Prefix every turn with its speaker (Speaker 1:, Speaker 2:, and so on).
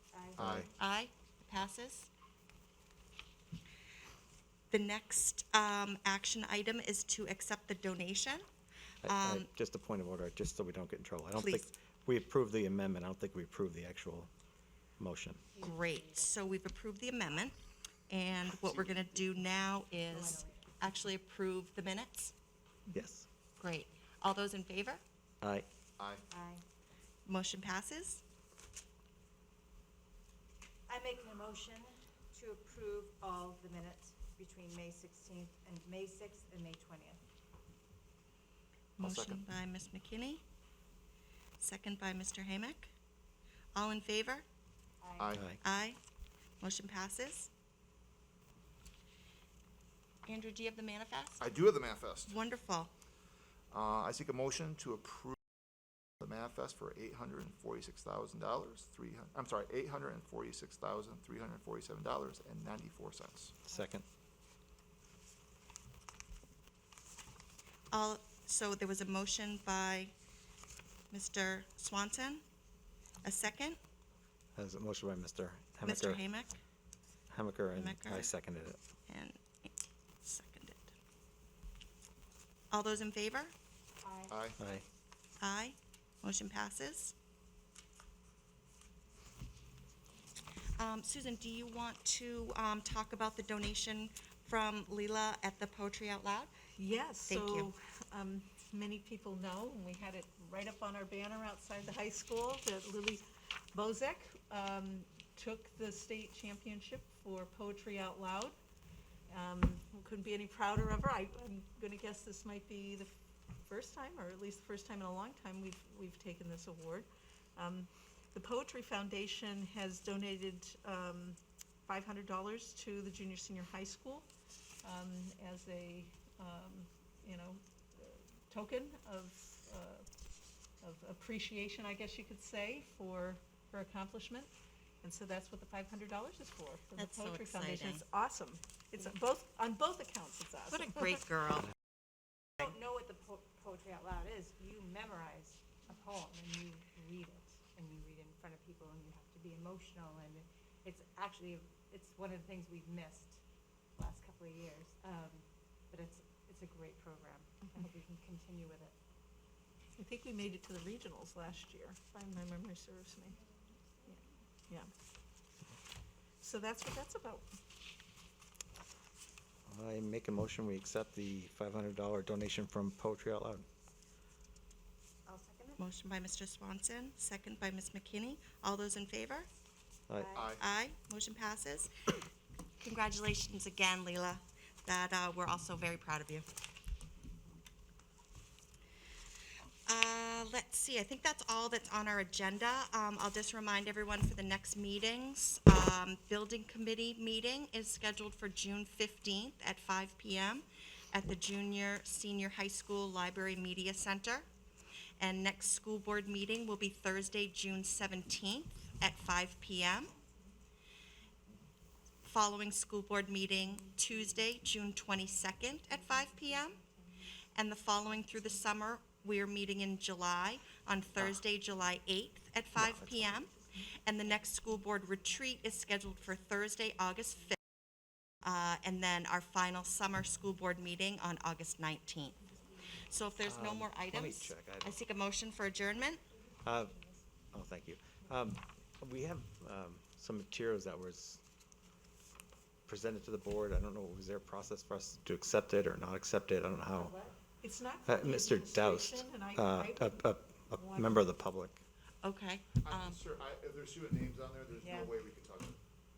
Speaker 1: Aye.
Speaker 2: Aye, it passes. The next um, action item is to accept the donation.
Speaker 1: I- I-
Speaker 2: Um,
Speaker 1: Just a point of order, just so we don't get in trouble. I don't think,
Speaker 2: Please.
Speaker 1: we approved the amendment, I don't think we approved the actual motion.
Speaker 2: Great, so we've approved the amendment, and what we're going to do now is actually approve the minutes.
Speaker 1: Yes.
Speaker 2: Great. All those in favor?
Speaker 1: Aye.
Speaker 3: Aye.
Speaker 2: Motion passes.
Speaker 4: I make a motion to approve all the minutes between May 16th and May 6th and May 20th.
Speaker 3: I'll second.
Speaker 2: Motion by Ms. McKinney, second by Mr. Hamick. All in favor?
Speaker 3: Aye.
Speaker 2: Aye. Motion passes. Andrew, do you have the manifest?
Speaker 3: I do have the manifest.
Speaker 2: Wonderful.
Speaker 3: Uh, I seek a motion to approve the manifest for eight hundred and forty-six thousand dollars, three, hun- I'm sorry, eight hundred and forty-six thousand, three hundred and forty-seven dollars and ninety-four cents.
Speaker 1: Second.
Speaker 2: All, so there was a motion by Mr. Swanson, a second,
Speaker 1: Has a motion by Mr.
Speaker 2: Mr.
Speaker 1: Hamaker.
Speaker 2: Hamick,
Speaker 1: Hamaker, and I
Speaker 2: Hamaker.
Speaker 1: seconded it.
Speaker 2: and seconded. All those in favor?
Speaker 3: Aye.
Speaker 1: Aye.
Speaker 2: Aye. Motion passes. Um, Susan, do you want to, um, talk about the donation from Leela at the Poetry Out Loud?
Speaker 5: Yes,
Speaker 2: Thank you.
Speaker 5: so, um, many people know, and we had it right up on our banner outside the high school, that Lily Bozek, um, took the state championship for Poetry Out Loud. Um, couldn't be any prouder of her. I, I'm gonna guess this might be the first time, or at least the first time in a long time, we've, we've taken this award. Um, the Poetry Foundation has donated, um, five hundred dollars to the junior, senior high school, um, as a, um, you know, token of, uh, of appreciation, I guess you could say, for her accomplishment. And so that's what the five hundred dollars is for, for the
Speaker 2: That's so
Speaker 5: Poetry Foundation. It's
Speaker 2: exciting.
Speaker 5: awesome. It's on both, on both accounts, it's awesome.
Speaker 2: What a great girl.
Speaker 4: I don't know what the po- poetry out loud is. You memorize a poem and you read it, and you read it in front of people, and you have to be emotional, and it's actually, it's one of the things we've missed the last couple of years. Um, But it's, it's a great program. I hope we can continue with it.
Speaker 5: I think we made it to the regionals last year, if my memory serves me. Yeah. So that's what that's about.
Speaker 1: I make a motion, we accept the five hundred dollar donation from Poetry Out Loud.
Speaker 4: I'll second it.
Speaker 2: Motion by Mr. Swanson, second by Ms. McKinney. All those in favor?
Speaker 1: Aye.
Speaker 3: Aye.
Speaker 2: Aye. Motion passes. Congratulations again, Leela. That, uh, we're also very proud of you. Uh, let's see, I think that's all that's on our agenda. Um, I'll just remind everyone for the next meetings. Um, Building Committee meeting is scheduled for June fifteenth at five PM at the Junior Senior High School Library Media Center. And next school board meeting will be Thursday, June seventeenth at five PM. Following school board meeting Tuesday, June twenty-second at five PM. And the following through the summer, we are meeting in July on Thursday, July eighth at five PM. And the next school board retreat is scheduled for Thursday, August fifth. Uh, and then our final summer school board meeting on August nineteenth. So if there's no
Speaker 1: Um,
Speaker 2: more
Speaker 1: let me
Speaker 2: items,
Speaker 1: check. I don't-
Speaker 2: I seek a motion for adjournment.
Speaker 1: Uh, oh, thank you. Um, we have, um, some materials that was presented to the board. I don't know, was there a process for us to accept it or not accept it? I don't know how.
Speaker 5: It's not.
Speaker 1: Uh,
Speaker 5: for the
Speaker 1: Mr. Doust,
Speaker 5: administration, and I-
Speaker 1: uh,
Speaker 5: I-
Speaker 1: a, a, a member of the public.
Speaker 2: Okay. um,
Speaker 3: I'm sure, I, if there's student names on there, there's
Speaker 5: Yeah.
Speaker 3: no way we could talk about it.